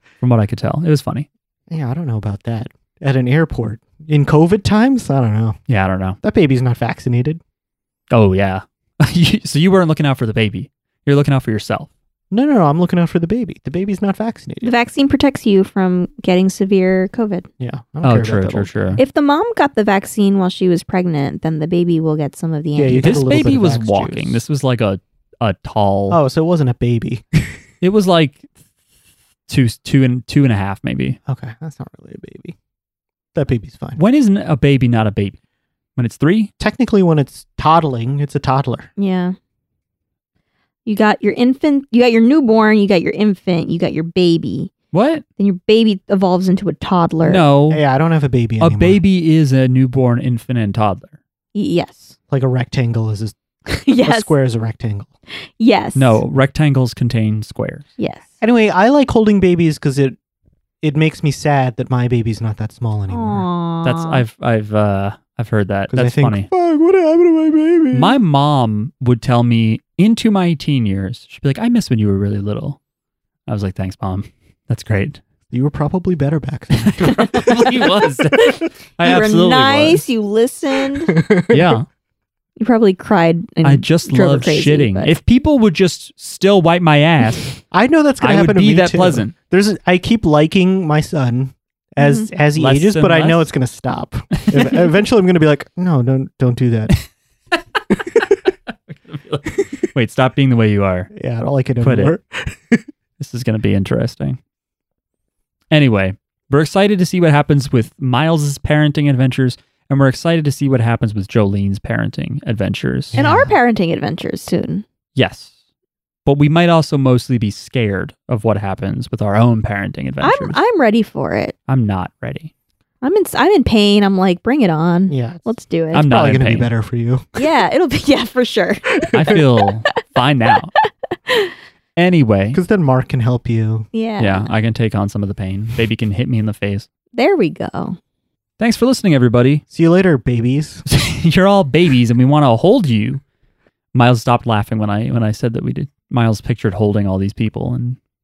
from what I could tell. It was funny. yeah, I don't know about that. At an airport in COVID times, I don't know. Yeah, I don't know. That baby's not vaccinated. Oh yeah. You- so you weren't looking out for the baby. You're looking out for yourself. No, no, no. I'm looking out for the baby. The baby's not vaccinated. The vaccine protects you from getting severe COVID. yeah. I don't care Oh, about true, that true, old- true. If the mom got the vaccine while she was pregnant, then the baby will get some of the Yeah, you- anti. had a This little bit baby of was Vax walking. juice. This was like a a tall. Oh, so it wasn't a baby. It was like two two and two and a half maybe. Okay, that's not really a baby. That baby's fine. When isn't a baby not a baby? When it's three? Technically, when it's toddling, it's a toddler. yeah. You got your infant, you got your newborn, you got your infant, you got your baby. What? Then your baby evolves into a toddler. No. Hey, I don't have a baby Oh. a anymore. baby is a newborn infant and toddler. Y- yes. like a rectangle is a, a yes. square is a rectangle. Yes. No, rectangles contain squares. Yes. Anyway, I like holding babies because it it makes me sad that my baby's not that small anymore. Aww. That's I've I've uh I've heard that. Because I That's think, funny. Fuck, what happened to my baby? My mom would tell me into my teen years, she'd be like, I miss when you were really little. I was like, Thanks, mom. That's great. you were probably better back then. Probably was. I you absolutely were nice. was. You listened. Yeah. You probably cried. And I just drove her love crazy, shitting. but- If people would just still wipe my ass, I know that's gonna I happen would to be me that too. pleasant. There's a- I keep liking my son as Mm-hmm. as he Less ages, and but I know less? it's gonna stop. Ev- Eventually, I'm gonna be like, no, don't don't do that. Wait, stop being the way you are. Yeah, I don't like it Quit it. anymore. This is going to be interesting. Anyway, we're excited to see what happens with Miles's parenting adventures, and we're excited to see what happens with Jolene's parenting adventures. and Yeah. our parenting adventures soon. yes. But we might also mostly be scared of what happens with our own parenting adventures. I'm I'm ready for it. I'm not ready. I'm in I'm in pain. I'm like, bring it on. Yeah, it's Let's do it. I'm not probably in gonna pain. be better for you. yeah, it'll be yeah for sure. I feel fine now. Anyway, Because then Mark can help you. Yeah. yeah, I can take on some of the pain. Baby can hit me in the face. There we go. Thanks for listening, everybody. See you later, babies. You're all babies, and we want to hold you. Miles stopped laughing when I when I said that we did. Miles pictured holding all these people, and